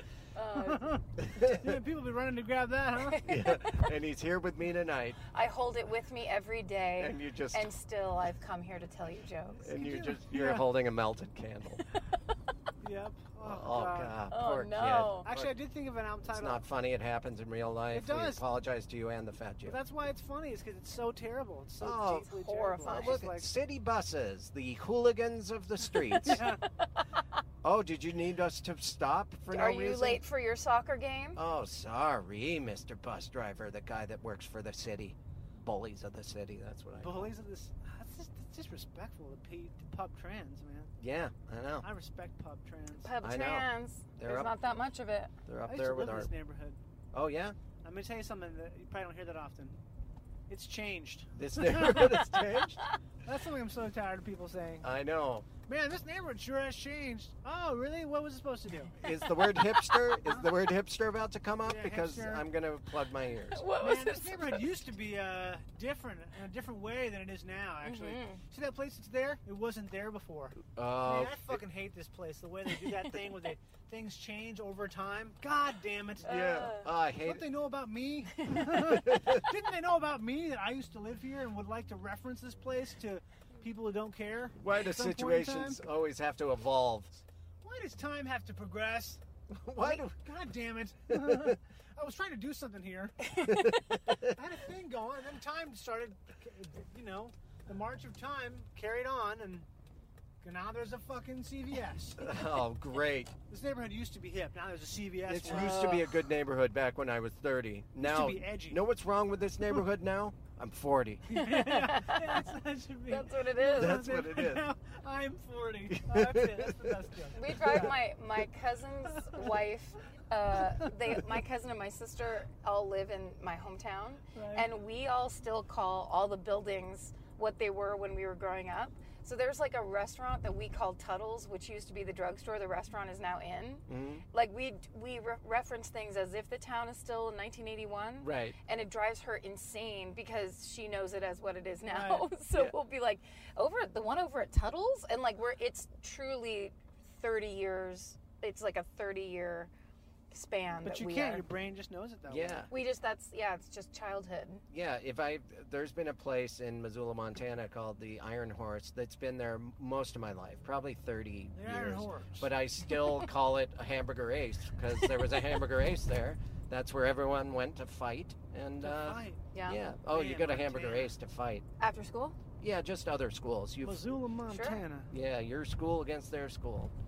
Uh, Yeah, people be running to grab that, huh? Yeah, And he's here with me tonight, I hold it with me every day, and you just and still I've come here to tell you jokes. and you you do. just you're Yeah. holding a melted candle. Yep. Oh, God, Oh, poor no. kid. Actually, I did think of an album It's title. not funny. It happens in real life. It does. We apologize to you and the fat Jew. But that's why it's funny. Is because it's so terrible. It's so Oh, deeply It's horrifying. Terrible. Look It's at like, city buses, the hooligans of the streets. Yeah. oh, did you need us to stop for Are no you reason? late for your soccer game? Oh, sorry, Mr. Bus Driver, the guy that works for the city. Bullies of the city, that's what I bullies of this. That's just that's disrespectful to, P, to pub trans, man. Yeah, I know. I respect pub trans. Pub I know. trans. They're There's up- not that much of it. They're I up used there to live with in our this neighborhood. Oh yeah? I'm gonna tell you something that you probably don't hear that often. It's changed. This neighborhood has changed? That's something I'm so tired of people saying. I know. Man, this neighborhood sure has changed. Oh, really? What was it supposed to do? Is the word hipster is the word hipster about to come up? Yeah, because hipster. I'm gonna plug my ears. What Man, was this it? neighborhood used to be uh, different in a different way than it is now. Actually, Mhm. see that place that's there? It wasn't there before. Oh, Man, I fucking hate this place. The way they do that thing where they things change over time. God damn it! yeah. Uh, Oh, I hate Don't it. they know about me? Didn't they know about me that I used to live here and would like to reference this place to people who don't care? Why at do some point in situations time? always have to evolve? Why does time have to progress? Why do God damn it! I was trying to do something here. I had a thing going, and then time started. You know, the march of time carried on, and now there's a fucking CVS. Oh, great. This neighborhood used to be hip. Now there's a CVS. It one. used to be a good neighborhood back when I was 30. Now, be edgy. know what's wrong with this neighborhood now? I'm 40. yeah, that's, that should be. That's what it is. That's what it is. Now, I'm 40. Oh, that's it. That's the best joke. We drive my my cousin's wife. Uh, they my cousin and my sister all live in my hometown, Right. and we all still call all the buildings what they were when we were growing up. So there's like a restaurant that we call Tuttle's, which used to be the drugstore. The restaurant is now in. Mm-hmm. Like we we re- reference things as if the town is still in 1981. Right. And it drives her insane because she knows it as what it is now. Right. so Yeah. we'll be like, over at- the one over at Tuttle's, and like we're it's truly 30 years. It's like a 30 year span But that you we can't. are. Your brain just knows it that way. Yeah. We just that's yeah, it's just childhood. Yeah, if I there's been a place in Missoula, Montana called the Iron Horse that's been there m- most of my life, probably 30 They're years. iron horse. But I still call it a Hamburger Ace because there was a Hamburger Ace there. That's where everyone went to fight and To uh, fight. Yeah. yeah. Oh, you Man, go to Hamburger Montana. Ace to fight. After school? Yeah, just other schools. You Missoula, Montana. Yeah, your school against their school.